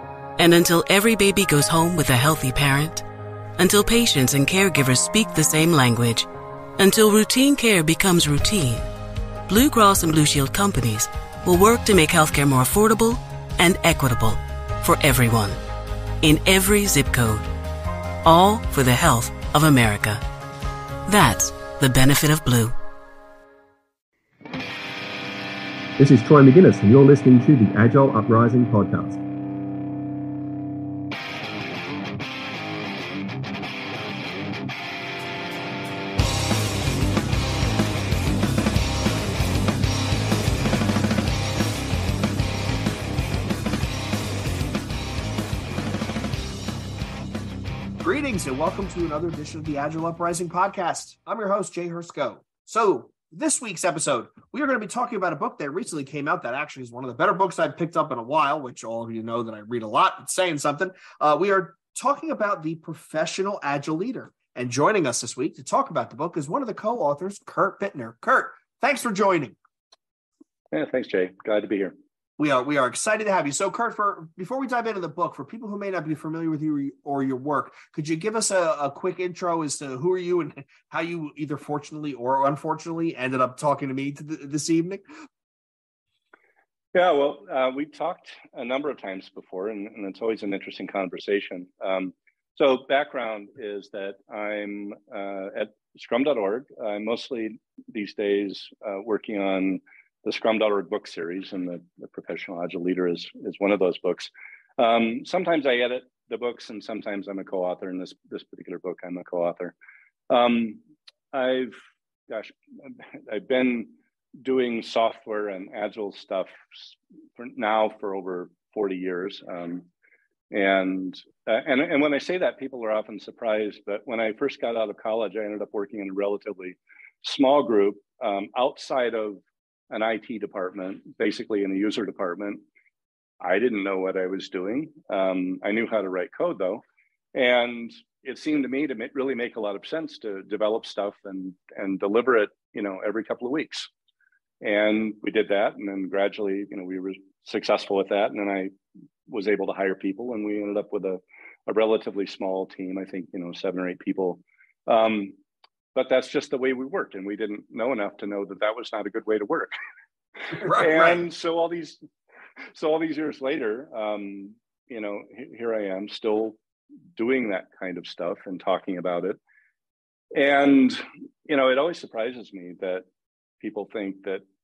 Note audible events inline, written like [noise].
And until every baby goes home with a healthy parent, until patients and caregivers speak the same language, until routine care becomes routine, Blue Cross and Blue Shield companies will work to make healthcare more affordable and equitable for everyone in every zip code. All for the health of America. That's the benefit of blue. This is Troy McGinnis, and you're listening to the Agile Uprising podcast. Greetings and welcome to another edition of the Agile Uprising podcast. I'm your host, Jay Hrcsko. So, this week's episode, we are going to be talking about a book that recently came out that actually is one of the better books I've picked up in a while, which all of you know that I read a lot. It's saying something. Uh, we are talking about the professional agile leader. And joining us this week to talk about the book is one of the co-authors, Kurt Bittner. Kurt, thanks for joining. Yeah, thanks, Jay. Glad to be here we are we are excited to have you. So, Kurt, for before we dive into the book, for people who may not be familiar with you or your work, could you give us a, a quick intro as to who are you and how you either fortunately or unfortunately ended up talking to me to this evening? Yeah, well, uh, we talked a number of times before, and, and it's always an interesting conversation. Um, so, background is that I'm uh, at Scrum.org. I'm mostly these days uh, working on the Scrum.org book series, and the, the Professional Agile Leader is is one of those books. Um, sometimes I edit the books, and sometimes I'm a co-author. In this this particular book, I'm a co-author. Um, I've, gosh, [laughs] I've been doing software and agile stuff for now for over 40 years. Um, and uh, and and when I say that, people are often surprised. But when I first got out of college, I ended up working in a relatively small group um, outside of an IT department, basically in the user department. I didn't know what I was doing. Um, I knew how to write code though, and it seemed to me to really make a lot of sense to develop stuff and and deliver it, you know, every couple of weeks. And we did that, and then gradually, you know, we were successful with that, and then I was able to hire people, and we ended up with a, a relatively small team. I think you know seven or eight people. Um, but that's just the way we worked and we didn't know enough to know that that was not a good way to work. [laughs] Right, and right. so all these so all these years later um, you know here i am still doing that kind of stuff and talking about it. And you know it always surprises me that people think that